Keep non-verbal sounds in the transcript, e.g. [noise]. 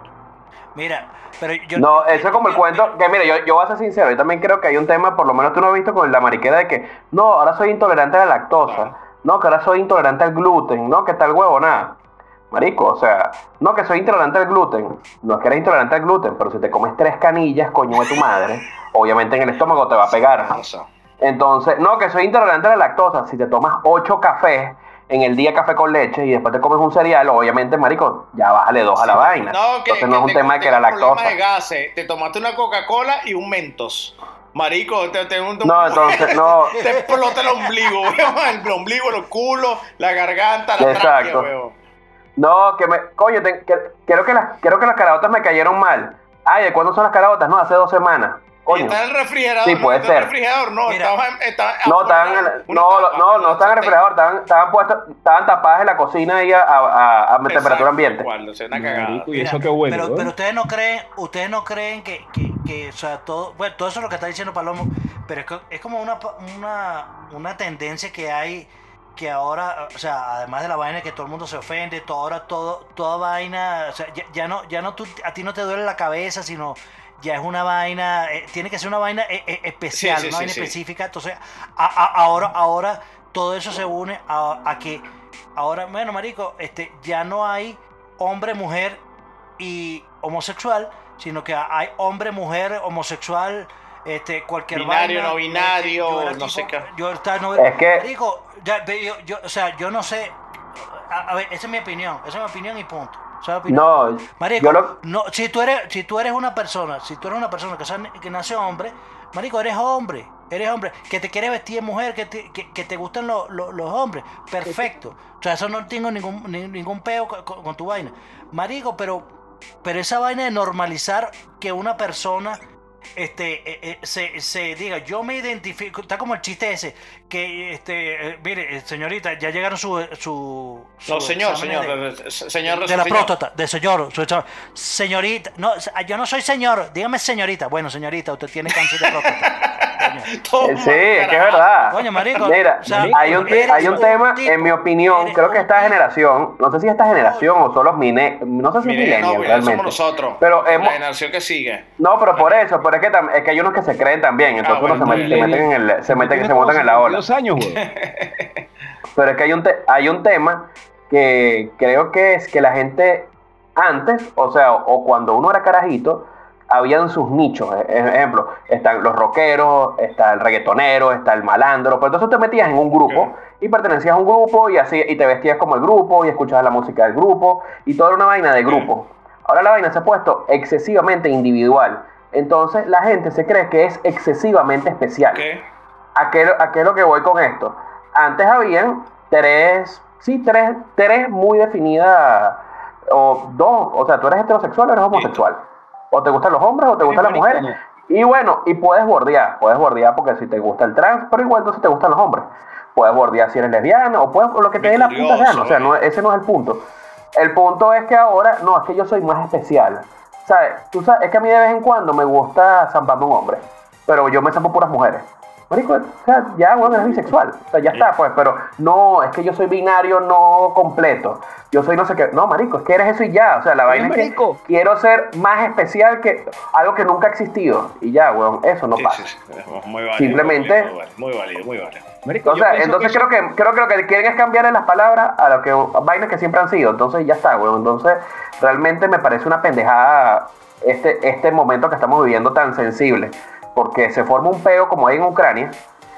Mira, pero yo. No, eso es como el yo- cuento. Que mire, yo, yo voy a ser sincero. Yo también creo que hay un tema, por lo menos tú lo has visto con la mariquera de que no, ahora soy intolerante a la lactosa. Claro. No, que ahora soy intolerante al gluten. No, que tal huevo, nada. Marico, o sea, no, que soy intolerante al gluten. No es que eres intolerante al gluten, pero si te comes tres canillas, coño de tu madre, obviamente en el estómago te va a pegar. O sea, Entonces, no, que soy intolerante a la lactosa. Si te tomas ocho cafés en el día café con leche y después te comes un cereal, obviamente, marico, ya bájale dos a la vaina. no, que, Entonces no es un que tema de que la tengo problemas lactosa. de gases, te tomaste una Coca-Cola y un Mentos. Marico, te, te- un, No, entonces, no. Te explota el ombligo, [laughs] weón. El ombligo, los culos, la garganta, la tráquea, Exacto. weón. No, que me. Coño, te- que, creo, que las, creo que las carabotas me cayeron mal. Ay, ¿de cuándo son las carabotas? No, hace dos semanas. Y Coño. está en el refrigerador. Sí, no, puede está en el ser. refrigerador, no. Mira. estaba en- estaba No, afuera, estaban en la- una no, tapa, no, no estaban en el refrigerador, estaban, estaban, puestas- estaban tapadas en la cocina ahí a, a- a- a Exacto, temperatura ambiente. igual, o sea, una cagada. Marico, y Mira, eso qué bueno. Pero, ¿eh? pero ustedes no creen, ustedes no creen que, que- que, o sea, todo, bueno, todo eso es lo que está diciendo Palomo, pero es, que- es como una, pa- una, una tendencia que hay que ahora, o sea, además de la vaina que todo el mundo se ofende, todo, ahora todo, toda vaina, o sea, ya, ya no, ya no tú, a ti no te duele la cabeza, sino ya es una vaina, eh, tiene que ser una vaina eh, eh, especial, Sí, sí, una sí, vaina sí. específica, entonces, a- a- ahora, ahora todo eso se une a, a que ahora, bueno, marico, este, ya no hay hombre, mujer y homosexual, sino que hay hombre, mujer, homosexual, este, cualquier Binario, vaina, este, no binario, yo era no sé qué. Yo ahorita no- Es que- marico, ya, ve, yo, yo- o sea, yo no sé, a, a ver, esa es mi opinión, esa es mi opinión y punto. Esa es mi opinión. No, Marico, yo lo- no, si tú eres, si tú eres una persona, si tú eres una persona que, sa- que nace hombre, marico, eres hombre, eres hombre, que te quiere vestir de mujer, que te, que, que te gustan lo- lo- los hombres, perfecto. O sea, eso no tengo ningún, ni- ningún peo co- co- con, tu vaina. Marico, pero, pero esa vaina de normalizar que una persona este eh, eh, se, se diga yo me identifico está como el chiste ese que este eh, mire eh, señorita ya llegaron su su, No, su señor, señor. exámenes de- eh, Señor, de la señor. próstata, de señor, su- su- señorita, no, se- yo no soy señor, dígame señorita, bueno señorita, usted tiene cáncer [laughs] de próstata. Coño. Toma, Eh, Sí, es que es carajo. verdad. Coño, marico, Mira, o sea, hay un, te- eres hay un un tema, tipo, en mi opinión, eres creo que un esta tipo. generación, no sé si esta generación o solo mine, no sé si es Mire, no, millennial weón, realmente. somos nosotros. Pero hemos- La generación que sigue. No, pero por eso, pero es que, tam- es que hay unos que se creen también, entonces bueno, unos se, met- se millennial. meten en el, se Tú meten, tienes se montan como en la ola. 52 años, güey. Pero es que hay un, te- hay un tema que creo que es que la gente antes, o sea, o, o cuando uno era carajito, habían sus nichos. E- e- Ejemplo, están los rockeros, está el reggaetonero, está el malandro. Pero entonces te metías en un grupo y pertenecías a un grupo y así y te vestías como el grupo y escuchabas la música del grupo y toda era una vaina de grupo. Ahora la vaina se ha puesto excesivamente individual. Entonces la gente se cree que es excesivamente especial. ¿Qué? ¿A qué, ¿A qué es lo que voy con esto? Antes habían tres, sí, tres, tres muy definidas, o dos, o sea, tú eres heterosexual o eres homosexual. O te gustan los hombres o te gustan las marico, mujeres. Y bueno, y puedes bordear, puedes bordear porque si te gusta el trans, pero igual entonces te gustan los hombres. Puedes bordear si eres lesbiana o puedes, lo que te dé la puta Curioso, gana, o sea, no, ese no es el punto. El punto es que ahora, no, es que yo soy más especial. ¿Sabes? Tú sabes, es que a mí de vez en cuando me gusta zamparme un hombre, pero yo me zampo puras mujeres. Marico, o sea, ya, bueno, es bisexual. O sea, ya está, pues, pero no, es que yo soy binario no completo. Yo soy no sé qué. No, marico, es que eres eso y ya. O sea, la vaina es que marico. quiero ser más especial que algo que nunca ha existido. Y ya, weón, eso no Sí, pasa. sí, sí, Muy válido. Simplemente- Muy válido, muy válido. Muy válido. Marico, O yo sea, pienso entonces que creo que creo que lo que quieren es cambiarle las palabras a lo que a vainas que siempre han sido. Entonces ya está, weón. Entonces realmente me parece una pendejada este este momento que estamos viviendo tan sensible, porque se forma un peo como hay en Ucrania